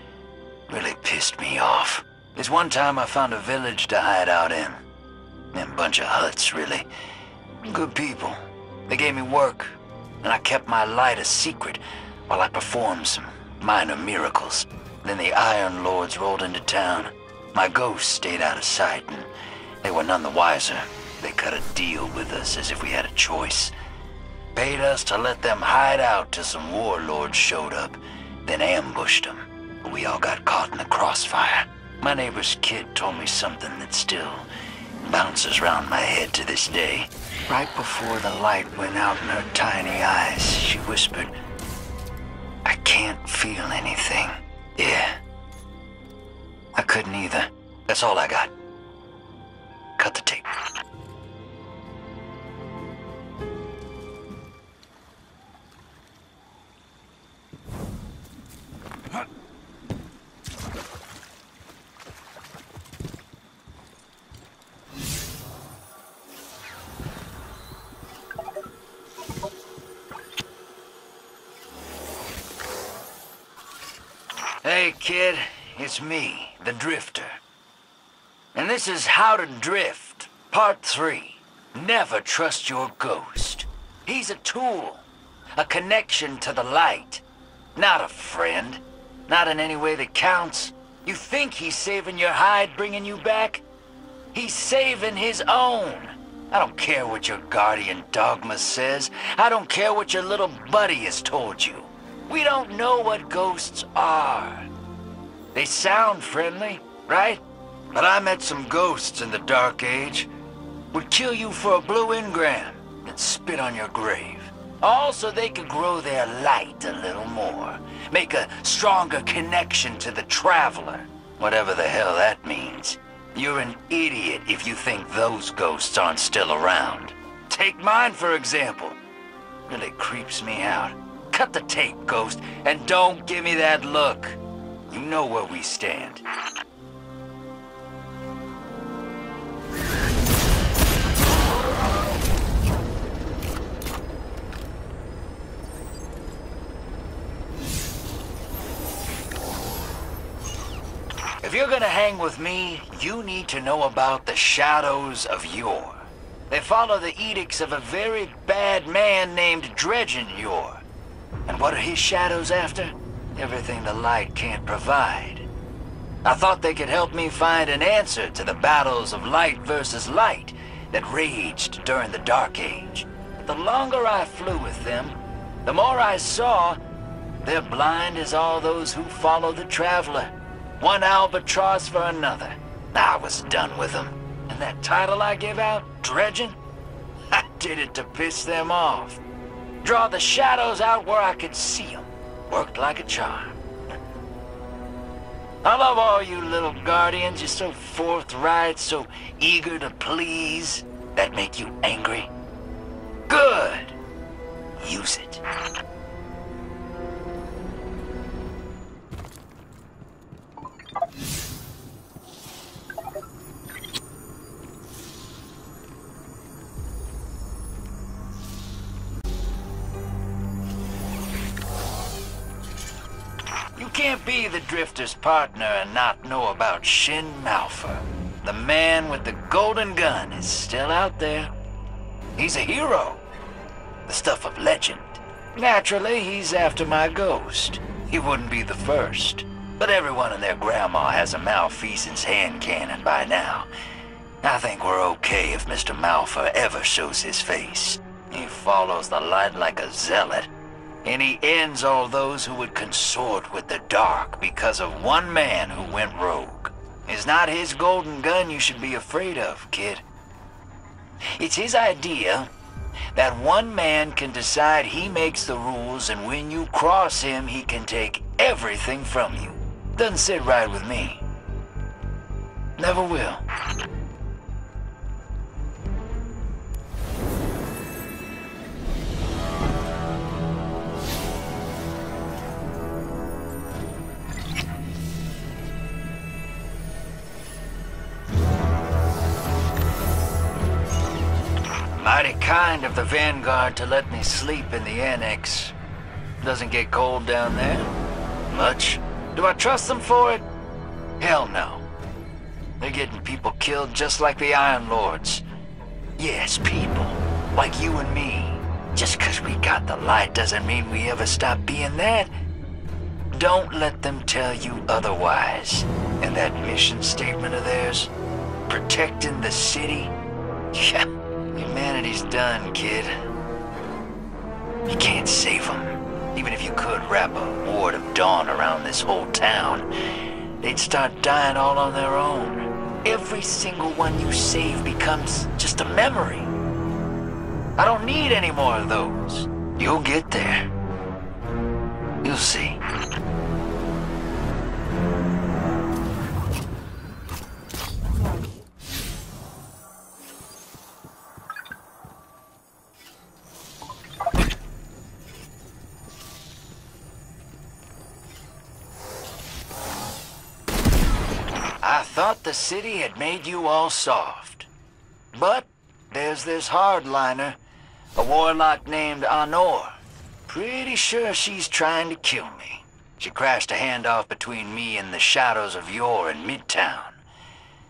Really pissed me off. There's one time I found a village to hide out in. a bunch of huts, really. Good people. They gave me work, and I kept my light a secret while I performed some minor miracles. Then the Iron Lords rolled into town. My ghost stayed out of sight, and they were none the wiser. They cut a deal with us as if we had a choice. Paid us to let them hide out till some warlords showed up, then ambushed them. We all got caught in the crossfire. My neighbor's kid told me something that still bounces round my head to this day. Right before the light went out in her tiny eyes, she whispered, I can't feel anything. Yeah. I couldn't either. That's all I got. Cut the tape. Hey, kid. It's me, the Drifter. And this is How to Drift, Part 3. Never trust your ghost. He's a tool, a connection to the light. Not a friend. Not in any way that counts. You think he's saving your hide, bringing you back? He's saving his own. I don't care what your guardian dogma says. I don't care what your little buddy has told you. We don't know what ghosts are. They sound friendly, right? But I met some ghosts in the Dark Age. Would kill you for a blue engram and spit on your grave. All so they could grow their light a little more. Make a stronger connection to the Traveler. Whatever the hell that means. You're an idiot if you think those ghosts aren't still around. Take mine, for example. Really creeps me out. Cut the tape, Ghost, and don't give me that look. You know where we stand. If you're gonna hang with me, you need to know about the Shadows of Yore. They follow the edicts of a very bad man named Dredgen Yore. And what are his shadows after? Everything the light can't provide. I thought they could help me find an answer to the battles of light versus light that raged during the Dark Age. But the longer I flew with them, the more I saw they're blind as all those who follow the Traveler. One albatross for another. I was done with them. And that title I gave out, Dredgen? I did it to piss them off. Draw the shadows out where I could see them. Worked like a charm. I love all you little guardians. You're so forthright, so eager to please. That make you angry? Good. Use it. Can't be the Drifter's partner and not know about Shin Malphur. The man with the golden gun is still out there. He's a hero. The stuff of legend. Naturally, he's after my ghost. He wouldn't be the first. But everyone and their grandma has a malfeasance hand cannon by now. I think we're okay if Mr. Malphur ever shows his face. He follows the light like a zealot. And he ends all those who would consort with the dark because of one man who went rogue. It's not his golden gun you should be afraid of, kid. It's his idea that one man can decide he makes the rules and when you cross him, he can take everything from you. Doesn't sit right with me. Never will. Mighty kind of the Vanguard to let me sleep in the Annex. Doesn't get cold down there. Much. Do I trust them for it? Hell no. They're getting people killed just like the Iron Lords. Yes, people. Like you and me. Just 'cause we got the light doesn't mean we ever stop being that. Don't let them tell you otherwise. And that mission statement of theirs, protecting the city, yeah, humanity's done, kid. You can't save them. Even if you could wrap a ward of dawn around this whole town, they'd start dying all on their own. Every single one you save becomes just a memory. I don't need any more of those. You'll get there. You'll see. The city had made you all soft. But there's this hardliner, a warlock named Aunor. Pretty sure she's trying to kill me. She crashed a handoff between me and the shadows of Yore in Midtown.